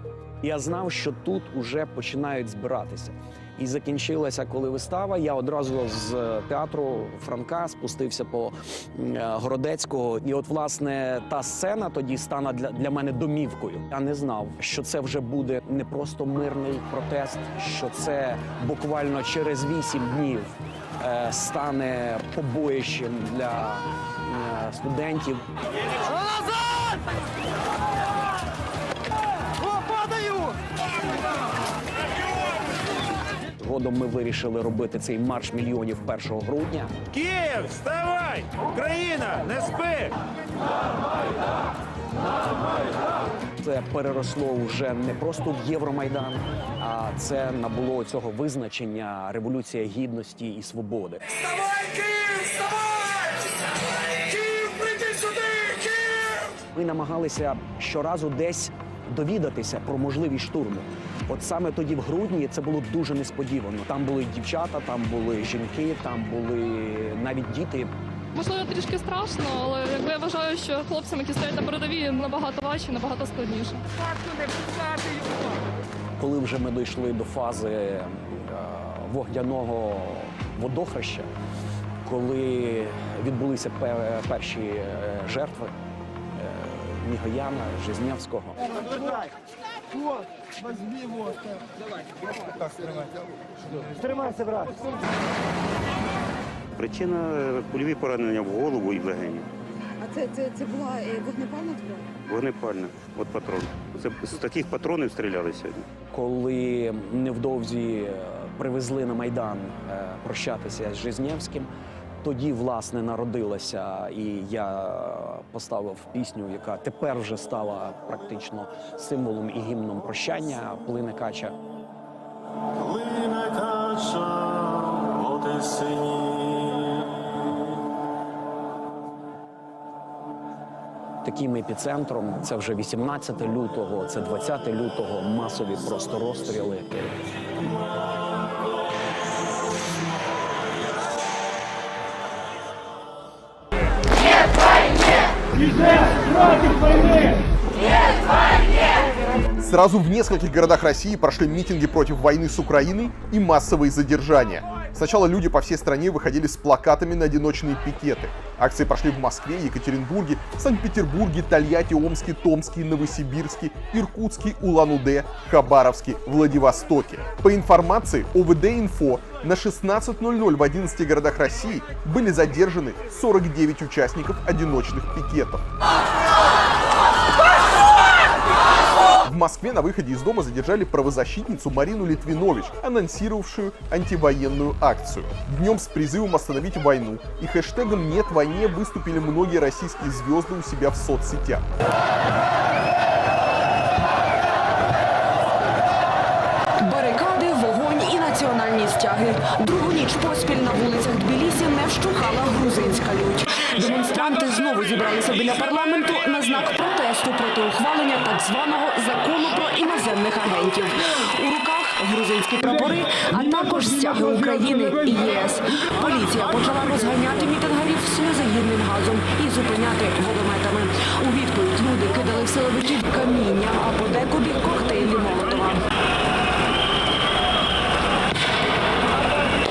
Я знав, що тут уже починають збиратися. І закінчилася, коли вистава. Я одразу з театру Франка спустився по Городецького. І от, власне, та сцена тоді стала для, для мене домівкою. Я не знав, що це вже буде не просто мирний протест, що це буквально через вісім днів стане побоїщем для е, студентів. Згодом ми вирішили робити цей марш мільйонів 1 грудня. Київ, вставай! Україна, не спи! Це переросло вже не просто в Євромайдан, а це набуло цього визначення революція гідності і свободи. Ми намагалися щоразу десь довідатися про можливість штурму. От саме тоді, в грудні, це було дуже несподівано. Там були дівчата, там були жінки, там були навіть діти. Можливо, трішки страшно, але якби я вважаю, що хлопцям, які стоять на передовій, набагато важче, набагато складніше. Коли вже ми дійшли до фази е, вогняного водохреща, коли відбулися перші е, жертви е, Мігояна, Жизнявського. Причина кульові поранення в голову і в легені. А це, це, це була е, вогнепальна зброя? Вогнепальне. От патрон. Це з таких патронів стріляли сьогодні. Коли невдовзі е, привезли на Майдан е, прощатися з Жизнєвським, тоді власне народилася, і я поставив пісню, яка тепер вже стала практично символом і гімном прощання Плине Кача. Плине кача по Таким епіцентром це вже 18 лютого, це 20 лютого, масові просто розстріли. Сразу в нескольких городах России прошли митинги против войны с Украиной и массовые задержания. Сначала люди по всей стране выходили с плакатами на одиночные пикеты. Акции прошли в Москве, Екатеринбурге, Санкт-Петербурге, Тольятти, Омске, Томске, Новосибирске, Иркутске, Улан-Удэ, Хабаровске, Владивостоке. По информации ОВД-Инфо, на 16.00 в 11 городах России были задержаны 49 участников одиночных пикетов. Москве на выходе из дома задержали правозащитницу Марину Литвинович, анонсировавшую антивоенную акцию. Днем с призывом остановить войну и хэштегом «Нет войне» выступили многие российские звезды у себя в соцсетях. Барикади, вогонь і національні стяги. Другу ніч поспіль на вулицях Тбілісі не вщухала грузинська лють. Демонстранти знову зібралися біля парламенту на знак протесту проти ухвалення так званого закону про іноземних агентів. У руках грузинські прапори, а також стяги України і ЄС. Поліція почала розганяти мітингарів сльозогінним газом і зупиняти водометами. У відповідь люди кидали в силовиків каміння, а подекуди коктейлі Молотова.